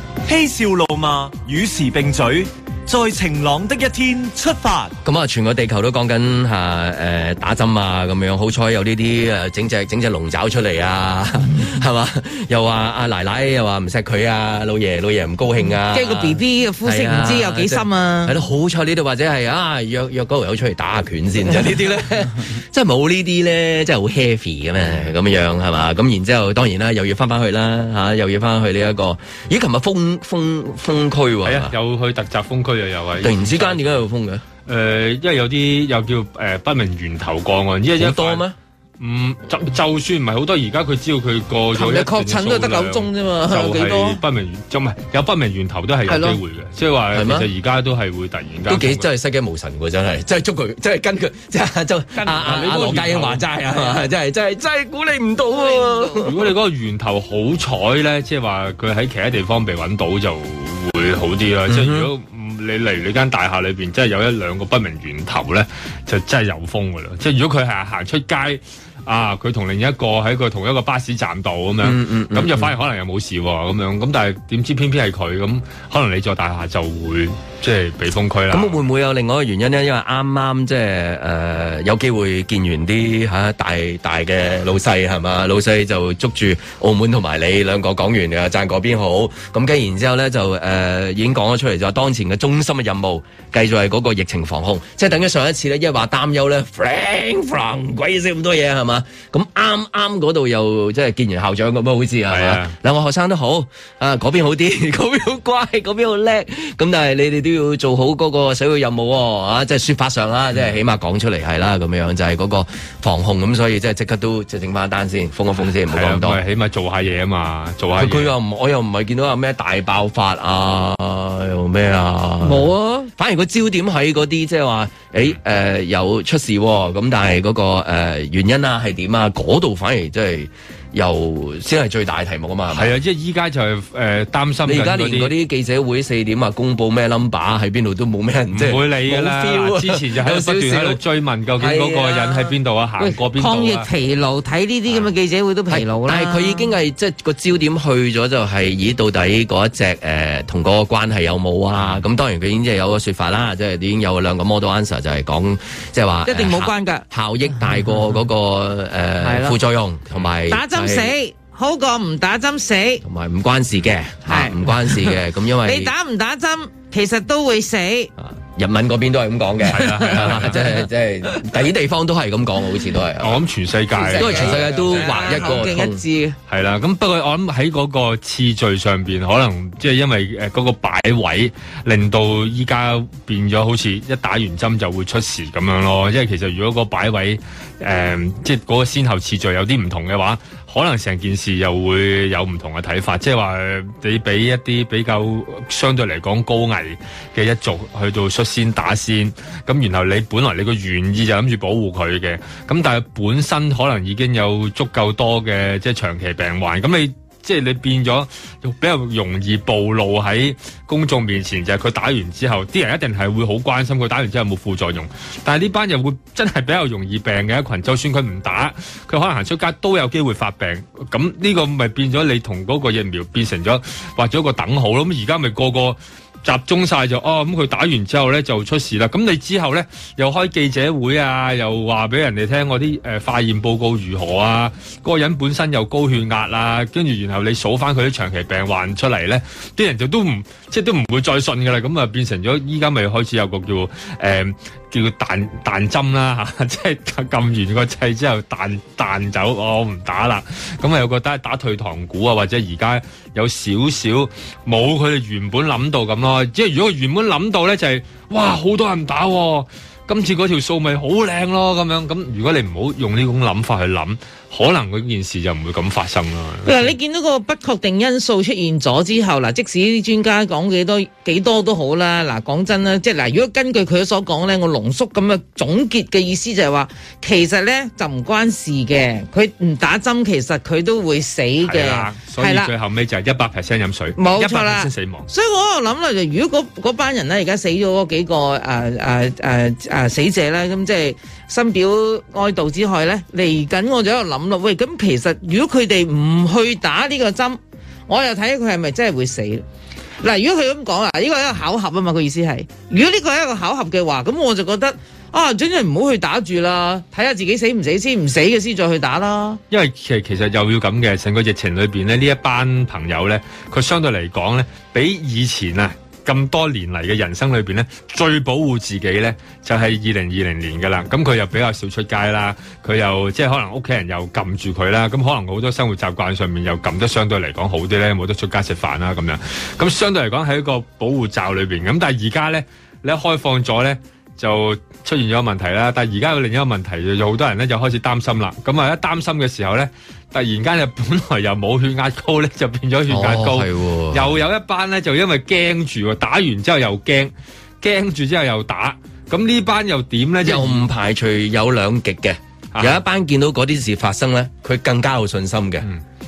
嬉笑怒罵，與時並嘴，在晴朗的一天出發。咁啊，全個地球都講緊嚇誒打針啊咁樣，好彩有呢啲誒整嗯隻整隻龍爪出嚟 啊，係嘛？又話阿奶奶又話唔錫佢啊，老爺老爺唔高興啊，跟住個 B B 嘅膚色唔知有幾深啊係！咯，好彩呢度或者係啊約約嗰條友出嚟打下拳先， 就呢啲咧，即係冇呢啲咧，真係好 heavy 嘅咩咁樣係嘛？咁然之後當然啦，又要翻翻去啦嚇，又要翻去呢一個，咦？琴日封封封區喎，係啊，有去特襲封區啊，又係突然之間點解又封嘅？誒、呃因為有啲又叫誒、呃不明源頭個案，因為好多咩？唔嗯就就算唔係好多，而家佢只要佢過咗琴一日定確診都得數量九宗啫嘛就有幾多係不明源就唔係有不明源頭都係有係咯機會嘅，即係話係其咩實而家都係會突然間都幾真係失驚無神喎！真係，真係捉佢，真係跟佢，即係就阿阿啊你嗰阿個羅家英話齋啊，真係真係真係估你唔到啊！ 如果你嗰個源頭好彩咧，即係話佢喺其他地方被揾到就會好啲嗯啦。即係如果唔你例如你間大廈裏邊真係有一兩個不明源頭咧，就真係有風噶啦。即係如果佢係行出街。啊！佢同另一個喺個同一個巴士站度咁樣，咁、嗯嗯嗯就反而可能又冇事喎咁樣。咁但係點知偏偏係佢咁，可能你座大廈就會即係被封區啦。咁會唔會有另外一個原因咧？因為啱啱即係誒有機會見完啲嚇、大大嘅老細係嘛，老細就捉住澳門同埋你兩個講完啊，讚嗰邊好。咁跟住然之後咧就誒、呃已經講咗出嚟，就話當前嘅中心嘅任務繼續係嗰個疫情防控，即係等於上一次咧，一話擔憂咧 f r a n f r a n 鬼死咁多嘢係嘛？咁啱啱嗰度又即係見完校長咁啊，好似係係嘛啊？兩個學生都好，啊嗰邊好啲， 嗰邊好乖，嗰邊好叻。咁但係你哋都要做好嗰個社會任務喎、啊，即係説法上啦，嗯即係起碼講出嚟係啦，咁樣就係嗰個防控咁，所以即係即刻都即係整翻單先，封一封先，唔好係講啊，咁咁多咪。起碼做下嘢啊嘛，做下佢佢嘢。又唔，我又唔係見到有咩大爆發啊，又咩啊？冇啊！反而個焦點喺嗰啲即係話，誒嗯誒有出事喎咁、但係嗰、個、呃、原因啊係點啊？嗰度反而即係又先係最大題目啊嘛。係咪係啊，即係依家就係誒擔心緊你而家連嗰啲嗰啲記者會四點啊，公佈咩 number 啊喺邊度都冇咩人，即係唔會理㗎啦冇 feel 啊之前就喺度有不斷少少喺度追問究竟嗰個人喺邊度啊行過邊度啊抗疫疲勞，睇呢啲咁嘅記者會都疲勞啦。但係佢已經係啊即係個焦點去咗，就係咦到底嗰一隻誒同嗰個關係有冇嗯啊？咁當然佢已經即係有個説法啦，即係已經有兩個 model answer 就係講即係話一定冇關㗎，效益大過 嗰個係誒啦副作用同埋打針死好過唔打針死，同埋唔關事嘅嚇，唔關事嘅咁因為 啊你打唔打針其實都會死。日文嗰邊都係咁講嘅，係啦係啦 係嘛即係即係第啲地方都係咁講，好似都係。我諗全世界因為全世界都劃一個通係啊口徑一致係啦，咁不過呃我諗喺嗰個次序上邊，可能即係因為誒嗰個擺位，令到依家變咗好似一打完針就會出事呃咁樣咯。因為其實如果個擺位誒、即係嗰個先後次序有啲唔同嘅話，可能成件事又會有唔同嘅睇法，即係話呃你俾一啲比較相對嚟講高危嘅一族去到率先打先，咁然後你本來你個原意就諗住保護佢嘅，咁但係本身可能已經有足夠多嘅即係長期病患，咁你。即係你變咗比較容易暴露喺公眾面前，就係、佢打完之後，啲人一定係會好關心佢打完之後有冇副作用。但係呢班人會真係比較容易病嘅一群，就算佢唔打，佢可能行出街都有機會發病。咁呢個咪變咗你同嗰個疫苗變成咗畫咗一個等號咯。咁而家咪個個。集中晒就哦，咁佢打完之後咧就出事啦。咁你之後咧又開記者會啊，又話俾人哋聽我啲誒化驗報告如何啊，嗰、個人本身又高血壓啊，跟住然後你數翻佢啲長期病患出嚟咧，啲人就都唔即係都唔會再信噶啦。咁啊變成咗依家咪開始有個叫呃誒。叫彈彈針啦 嚇，即係撳完個掣之後彈彈走，我唔打啦。咁啊又覺得打退堂鼓啊，或者而家有少少冇佢哋原本諗到咁咯。即係如果佢原本諗到咧，就係、哇好多人打、喎，今次嗰條數咪好靚咯咁樣。咁如果你唔好用呢種諗法去諗，可能嗰件事就唔會咁發生啦。嗱，你見到個不確定因素出現咗之後，嗱，即使啲專家講幾多幾多都好啦，嗱，講真啦，即係嗱，如果根據佢所講咧，我濃縮咁嘅總結嘅意思就係話，其實咧就唔關事嘅，佢唔打針其實佢都會死嘅係啦，，所以最後尾就係一百 percent 飲水，冇一錯百啦 percent 死亡。所以我喺度諗咧，就如果嗰嗰班人咧而家死咗嗰幾個誒誒誒誒死者咧，咁即係深表哀悼之外咧，嚟緊我就喺度諗咯，喂，咁其實如果佢哋唔去打呢個針，我又睇佢係咪真係會死。嗱，如果佢咁講啊，呢個係一個巧合啊嘛，佢意思係，如果呢個係一個巧合嘅話，咁我就覺得啊，總之唔好去打住啦，睇下自己死唔死先，唔死嘅先再去打啦。因為其其實又要咁嘅，成個疫情裏邊咧，呢一班朋友咧，佢相對嚟講咧，比以前啊咁多年嚟嘅人生裏邊咧，最保護自己咧，就係二零二零年噶啦。咁佢又比較少出街啦，佢又即係可能屋企人又撳住佢啦，咁可能好多生活習慣上面又撳得相對嚟講好啲咧，冇得出街食飯啦咁樣。咁相對嚟講喺一個保護罩裏邊，咁但係而家咧，你一開放咗咧。就出現咗問題啦。但係而家有另一個問題，就好多人咧就開始擔心啦。咁啊，一擔心嘅時候咧，突然間就本來又冇血壓高咧，就變咗血壓高。 哦係喎又有一班咧就因為驚住喎，打完之後又驚，驚住之後又打。咁呢班又點咧？又唔排除有兩極嘅，啊有一班見到嗰啲事發生咧，佢更加有信心嘅。